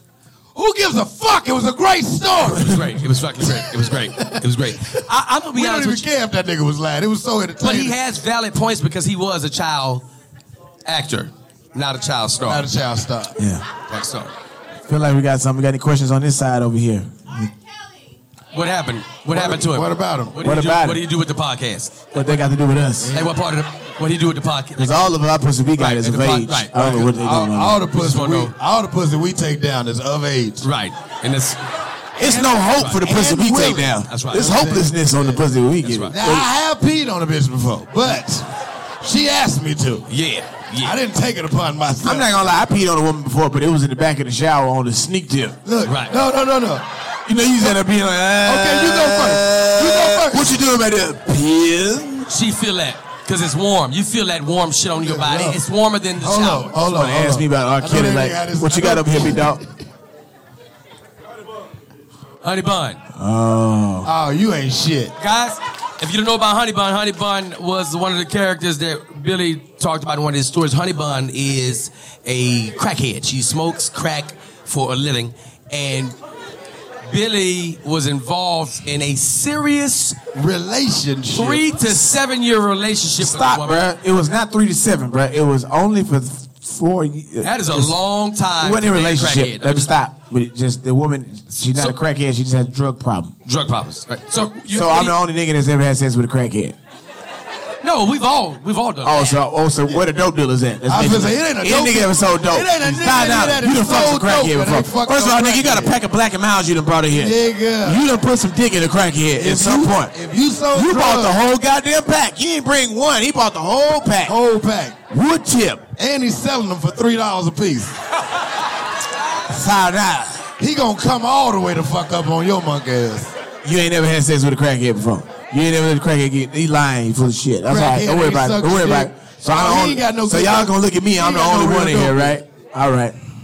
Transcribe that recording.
Who gives a fuck? It was a great story. it was great. It was fucking great. It was great. It was great. I, I'm gonna be We don't honest even with you, care if that nigga was lying. It was so entertaining. but he has valid points because he was a child actor, not a child star. Not a child star. Yeah. Child star. Feel like we got some. We got any questions on this side over here? What happened? What, happened to him? What about him? do What you do- about What it? do you do with the podcast? What they got to do with us? Hey, what part of the? What do you do with the podcast? Because all of our person we got Right, is and of the pot- age. right, I don't know what they all, doing. all the We just pussy wanna we, know. all the pussy we take down is of age. Right, and it's It's no hope for the pussy And we Willie. take down. That's right. It's hopelessness on the pussy we get. right. Now I have peed on a bitch before, but she asked me to. yeah, I yeah. didn't take it upon myself. I'm not gonna lie, I peed on a woman before, but it was in the back of the shower on the sneak tip. Look, Right. no, no, no, no. You know, you said up being like, ah, Okay, you go first. You go first. What you doing about there? Peeing? She feel that because it's warm. You feel that warm shit on your body. Yeah. It's warmer than the Hold shower. on, hold on. Someone asked me about R. Kelly, like, what you got up here, big dog? Honey bun. Oh, Oh, you ain't shit. Guys, if you don't know about Honey Bun, Honey Bun was one of the characters that Billy talked about in one of his stories. Honey Bun is a crackhead. She smokes crack for a living. And Billy was involved in a serious Relationship. three to seven year relationship stop, with a woman. bruh. It was not three to seven, bruh. It was only for th- four years. That is a long time. It wasn't a to be a relationship. crackhead. Let me stop. But it just the woman, she's not So- a crackhead. She just has a drug problem. Drug problems. Right. So, you, So I'm the only nigga that's ever had sex with a crackhead. no, we've all we've all done. Oh, so, oh, so where the dope dealers at? That's I was gonna basically- say, it ain't a Any dope nigga dealer. ever sold dope. It ain't a nigga Find out. that You done has fucked some sold dope crackhead that ain't before. fucked First of no all, nigga, you got a crackhead. pack of black and miles you done brought in here. Nigga. You done put some dick in a crackhead at If some you- point. If you sold You bought drugs, the whole goddamn pack. You didn't bring one. He bought the whole pack. whole pack, Wood tip. and he's selling them for three dollars a piece, Found out. he gonna come all the way to fuck up on your monkey ass. You ain't never had sex with a crackhead before. You ain't never had a crackhead get. He lying. He full of shit. That's all right. Crackhead Don't worry ain't about it. suck Don't worry about shit. it. So, I He don't ain't got no so good- y'all gonna look at me. he I'm ain't the got no only real one in dope. here, right? All right.